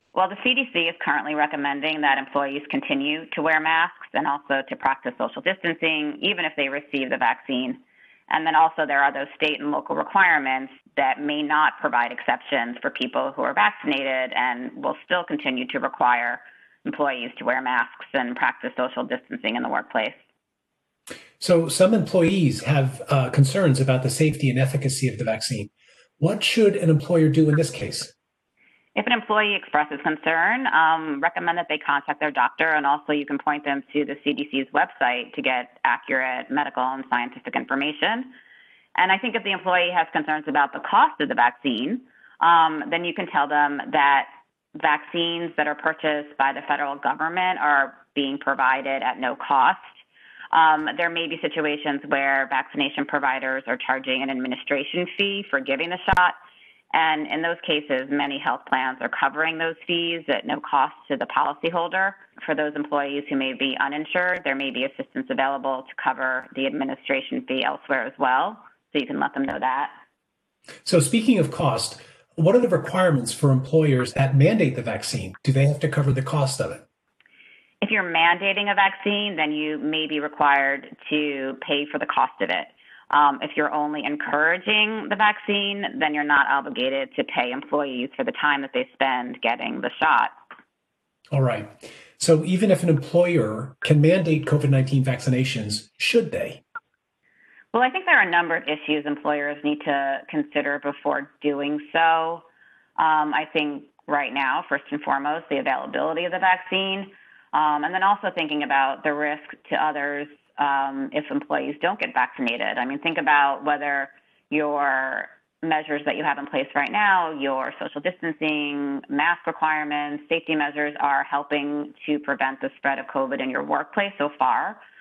Well, the CDC is currently recommending that employees continue to wear masks and also to practice social distancing, even if they receive the vaccine. And then also, there are those state and local requirements that may not provide exceptions for people who are vaccinated and will still continue to require employees to wear masks and practice social distancing in the workplace. So, some employees have uh, concerns about the safety and efficacy of the vaccine. What should an employer do in this case? If an employee expresses concern, um, recommend that they contact their doctor, and also you can point them to the CDC's website to get accurate medical and scientific information. And I think if the employee has concerns about the cost of the vaccine, um, then you can tell them that vaccines that are purchased by the federal government are being provided at no cost. Um, there may be situations where vaccination providers are charging an administration fee for giving the shot. And in those cases, many health plans are covering those fees at no cost to the policyholder. For those employees who may be uninsured, there may be assistance available to cover the administration fee elsewhere as well. So you can let them know that. So, speaking of cost, what are the requirements for employers that mandate the vaccine? Do they have to cover the cost of it? If you're mandating a vaccine, then you may be required to pay for the cost of it. Um, if you're only encouraging the vaccine, then you're not obligated to pay employees for the time that they spend getting the shot. All right. So even if an employer can mandate COVID 19 vaccinations, should they? Well, I think there are a number of issues employers need to consider before doing so. Um, I think right now, first and foremost, the availability of the vaccine, um, and then also thinking about the risk to others um, if employees don't get vaccinated. I mean, think about whether your measures that you have in place right now, your social distancing, mask requirements, safety measures are helping to prevent the spread of COVID in your workplace so far.